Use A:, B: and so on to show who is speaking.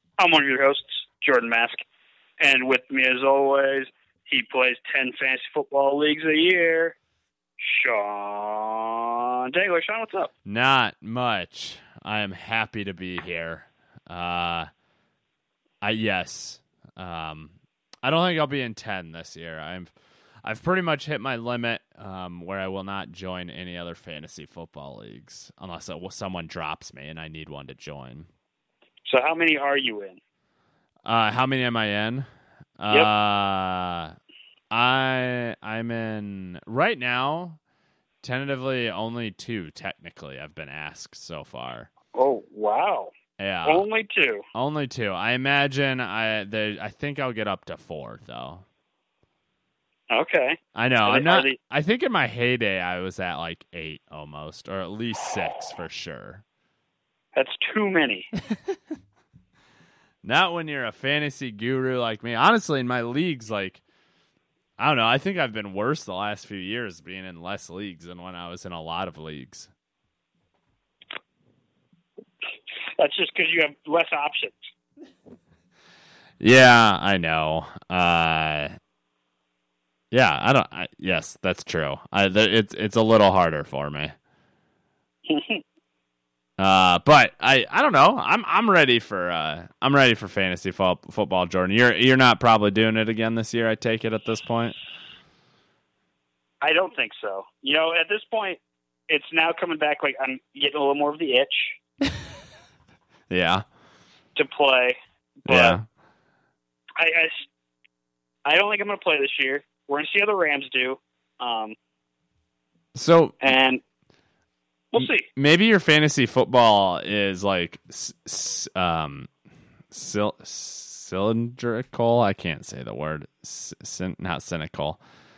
A: I'm one of your hosts, Jordan Mask, and with me as always, he plays 10 fantasy football leagues a year, Sean Dangler. Sean, what's up?
B: Not much. I am happy to be here. Uh, I yes. Um, I don't think I'll be in ten this year. I'm, I've pretty much hit my limit. Um, where I will not join any other fantasy football leagues unless uh, well, someone drops me and I need one to join.
A: So, how many are you in?
B: Uh, how many am I in? Uh, I I'm in right now. Tentatively, only two. Technically, I've been asked so far.
A: Oh, wow.
B: Yeah,
A: Only two.
B: only two. I imagine I they, I think I'll get up to four though.
A: Okay.
B: I know.
A: Are they-
B: I'm not.
A: are they-
B: I think in my heyday, I was at like eight almost, or at least six for sure.
A: That's too many.
B: Not when you're a fantasy guru like me. Honestly, in my leagues, like I don't know. I think I've been worse the last few years, being in less leagues than when I was in a lot of leagues.
A: That's just because you have less options.
B: Yeah, I know. Uh, yeah, I don't. I, yes, that's true. I, th- it's it's a little harder for me. Uh, but I, I don't know. I'm I'm ready for uh I'm ready for fantasy fo- football, Jordan. You're you're not probably doing it again this year. I take it at this point.
A: I don't think so. You know, at this point, it's now coming back. Like I'm getting a little more of the itch
B: Yeah,
A: to play, but
B: yeah.
A: I, I s- I don't think I'm going to play this year. We're going to see how the Rams do, um,
B: So
A: and we'll
B: Mm.
A: see.
B: maybe your fantasy football is like s- s- um sil- cylindrical. I can't say the word. S- cyn- not cynical.